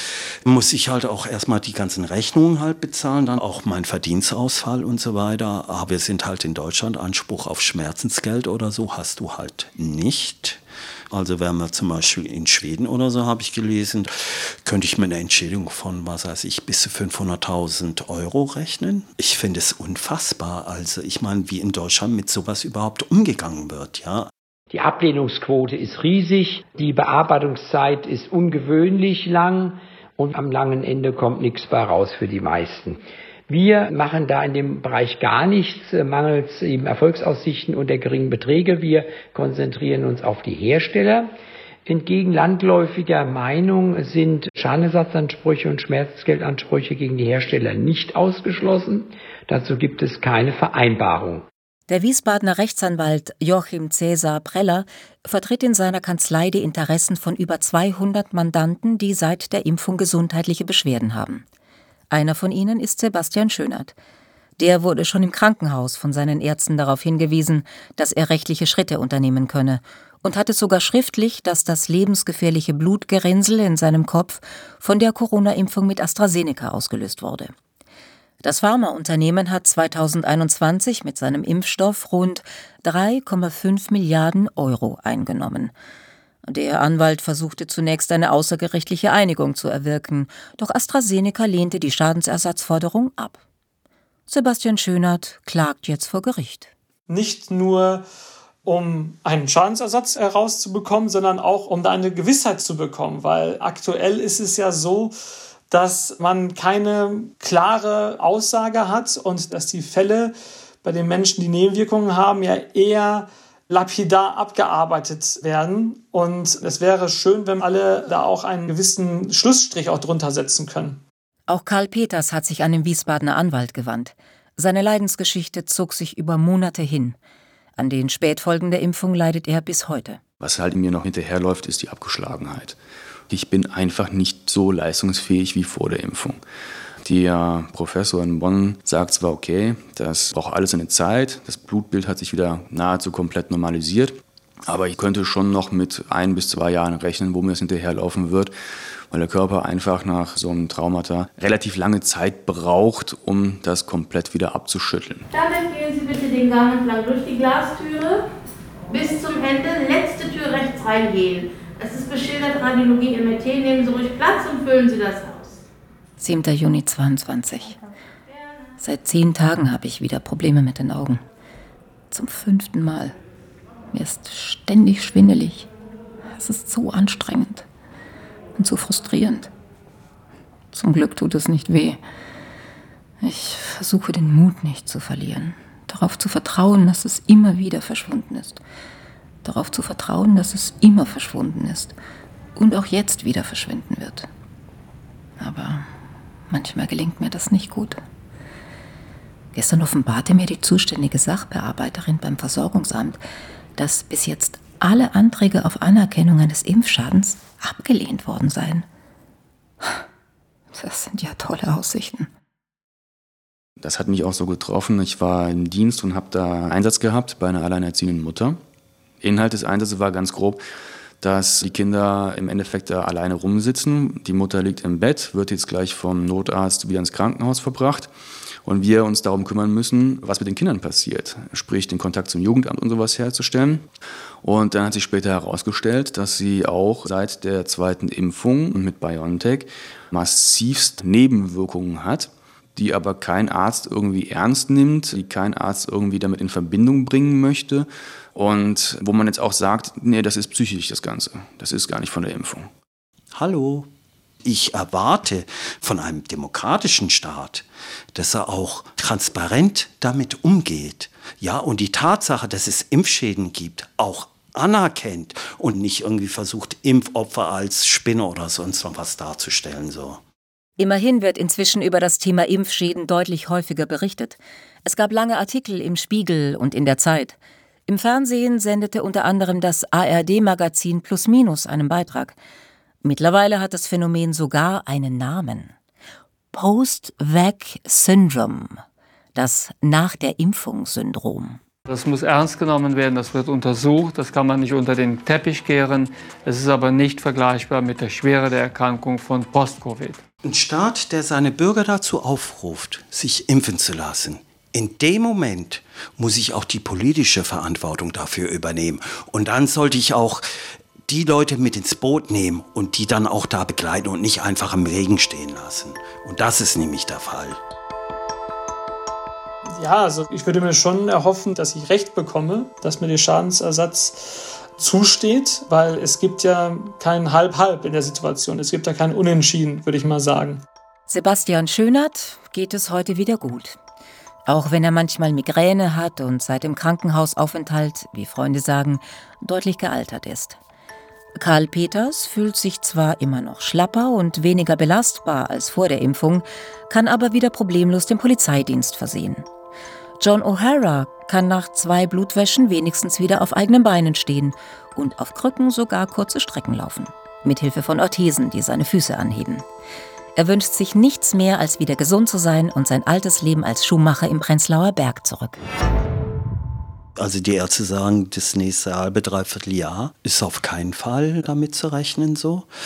muss ich halt auch erstmal die ganzen Rechnungen halt bezahlen, dann auch mein Verdienstausfall und so weiter. Aber wir sind halt in Deutschland Anspruch auf Schmerzensgeld oder so hast du halt nicht. Also wenn man zum Beispiel in Schweden oder so, habe ich gelesen, könnte ich mit einer Entschädigung von, was weiß ich, bis zu 500.000 Euro rechnen. Ich finde es unfassbar. Also ich meine, wie in Deutschland mit sowas überhaupt umgegangen wird, ja. Die Ablehnungsquote ist riesig, die Bearbeitungszeit ist ungewöhnlich lang und am langen Ende kommt nichts bei raus für die meisten. Wir machen da in dem Bereich gar nichts, äh, mangels eben Erfolgsaussichten und der geringen Beträge. Wir konzentrieren uns auf die Hersteller. Entgegen landläufiger Meinung sind Schadenersatzansprüche und Schmerzgeldansprüche gegen die Hersteller nicht ausgeschlossen. Dazu gibt es keine Vereinbarung. Der Wiesbadener Rechtsanwalt Joachim Cäsar Preller vertritt in seiner Kanzlei die Interessen von über 200 Mandanten, die seit der Impfung gesundheitliche Beschwerden haben. Einer von ihnen ist Sebastian Schönert. Der wurde schon im Krankenhaus von seinen Ärzten darauf hingewiesen, dass er rechtliche Schritte unternehmen könne und hatte sogar schriftlich, dass das lebensgefährliche Blutgerinnsel in seinem Kopf von der Corona-Impfung mit AstraZeneca ausgelöst wurde. Das Pharmaunternehmen hat 2021 mit seinem Impfstoff rund 3,5 Milliarden Euro eingenommen. Der Anwalt versuchte zunächst eine außergerichtliche Einigung zu erwirken, doch AstraZeneca lehnte die Schadensersatzforderung ab. Sebastian Schönert klagt jetzt vor Gericht. Nicht nur um einen Schadensersatz herauszubekommen, sondern auch um da eine Gewissheit zu bekommen, weil aktuell ist es ja so, dass man keine klare Aussage hat und dass die Fälle bei den Menschen, die Nebenwirkungen haben, ja eher lapidar abgearbeitet werden. Und es wäre schön, wenn alle da auch einen gewissen Schlussstrich auch drunter setzen können. Auch Karl Peters hat sich an den Wiesbadener Anwalt gewandt. Seine Leidensgeschichte zog sich über Monate hin. An den Spätfolgen der Impfung leidet er bis heute. Was halt mir noch hinterherläuft, ist die Abgeschlagenheit. Ich bin einfach nicht so leistungsfähig wie vor der Impfung. Der Professor in Bonn sagt zwar, okay, das braucht alles eine Zeit, das Blutbild hat sich wieder nahezu komplett normalisiert, aber ich könnte schon noch mit ein bis zwei Jahren rechnen, wo mir das hinterherlaufen wird, weil der Körper einfach nach so einem Traumata relativ lange Zeit braucht, um das komplett wieder abzuschütteln. Dann gehen Sie bitte den Gang entlang durch die Glastüre bis zum Ende, letzte Tür rechts reingehen. Es ist beschildert Radiologie MRT, nehmen Sie ruhig Platz und füllen Sie das aus. 10. Juni 22. Seit zehn Tagen habe ich wieder Probleme mit den Augen. Zum fünften Mal. Mir ist ständig schwindelig. Es ist so anstrengend und so frustrierend. Zum Glück tut es nicht weh. Ich versuche den Mut nicht zu verlieren. Darauf zu vertrauen, dass es immer wieder verschwunden ist. Darauf zu vertrauen, dass es immer verschwunden ist und auch jetzt wieder verschwinden wird. Aber Manchmal gelingt mir das nicht gut. Gestern offenbarte mir die zuständige Sachbearbeiterin beim Versorgungsamt, dass bis jetzt alle Anträge auf Anerkennung eines Impfschadens abgelehnt worden seien. Das sind ja tolle Aussichten. Das hat mich auch so getroffen. Ich war im Dienst und habe da Einsatz gehabt bei einer alleinerziehenden Mutter. Inhalt des Einsatzes war ganz grob, dass die Kinder im Endeffekt da alleine rumsitzen. Die Mutter liegt im Bett, wird jetzt gleich vom Notarzt wieder ins Krankenhaus verbracht und wir uns darum kümmern müssen, was mit den Kindern passiert, sprich den Kontakt zum Jugendamt und sowas herzustellen. Und dann hat sich später herausgestellt, dass sie auch seit der zweiten Impfung mit BioNTech massivst Nebenwirkungen hat, die aber kein Arzt irgendwie ernst nimmt, die kein Arzt irgendwie damit in Verbindung bringen möchte und wo man jetzt auch sagt, nee, das ist psychisch das Ganze, das ist gar nicht von der Impfung. Hallo, ich erwarte von einem demokratischen Staat, dass er auch transparent damit umgeht. Ja, und die Tatsache, dass es Impfschäden gibt, auch anerkennt und nicht irgendwie versucht, Impfopfer als Spinne oder sonst noch was darzustellen. So. Immerhin wird inzwischen über das Thema Impfschäden deutlich häufiger berichtet. Es gab lange Artikel im Spiegel und in der Zeit. Im Fernsehen sendete unter anderem das ARD-Magazin Plus Minus einen Beitrag. Mittlerweile hat das Phänomen sogar einen Namen. Post-Vac-Syndrome, das Nach der Impfung-Syndrom. Das muss ernst genommen werden, das wird untersucht, das kann man nicht unter den Teppich kehren. Es ist aber nicht vergleichbar mit der Schwere der Erkrankung von Post-Covid. Ein Staat, der seine Bürger dazu aufruft, sich impfen zu lassen, in dem Moment muss ich auch die politische Verantwortung dafür übernehmen. Und dann sollte ich auch die Leute mit ins Boot nehmen und die dann auch da begleiten und nicht einfach im Regen stehen lassen. Und das ist nämlich der Fall. Ja, also ich würde mir schon erhoffen, dass ich Recht bekomme, dass mir der Schadensersatz zusteht, weil es gibt ja kein Halb-Halb in der Situation. Es gibt ja kein Unentschieden, würde ich mal sagen. Sebastian Schönert geht es heute wieder gut. Auch wenn er manchmal Migräne hat und seit dem Krankenhausaufenthalt, wie Freunde sagen, deutlich gealtert ist. Karl Peters fühlt sich zwar immer noch schlapper und weniger belastbar als vor der Impfung, kann aber wieder problemlos den Polizeidienst versehen. John O'Hara kann nach zwei Blutwäschen wenigstens wieder auf eigenen Beinen stehen und auf Krücken sogar kurze Strecken laufen, mithilfe von Orthesen, die seine Füße anheben. Er wünscht sich nichts mehr, als wieder gesund zu sein und sein altes Leben als Schuhmacher im Prenzlauer Berg zurück. Also die Ärzte sagen, das nächste halbe, dreiviertel Jahr ist auf keinen Fall damit zu rechnen so.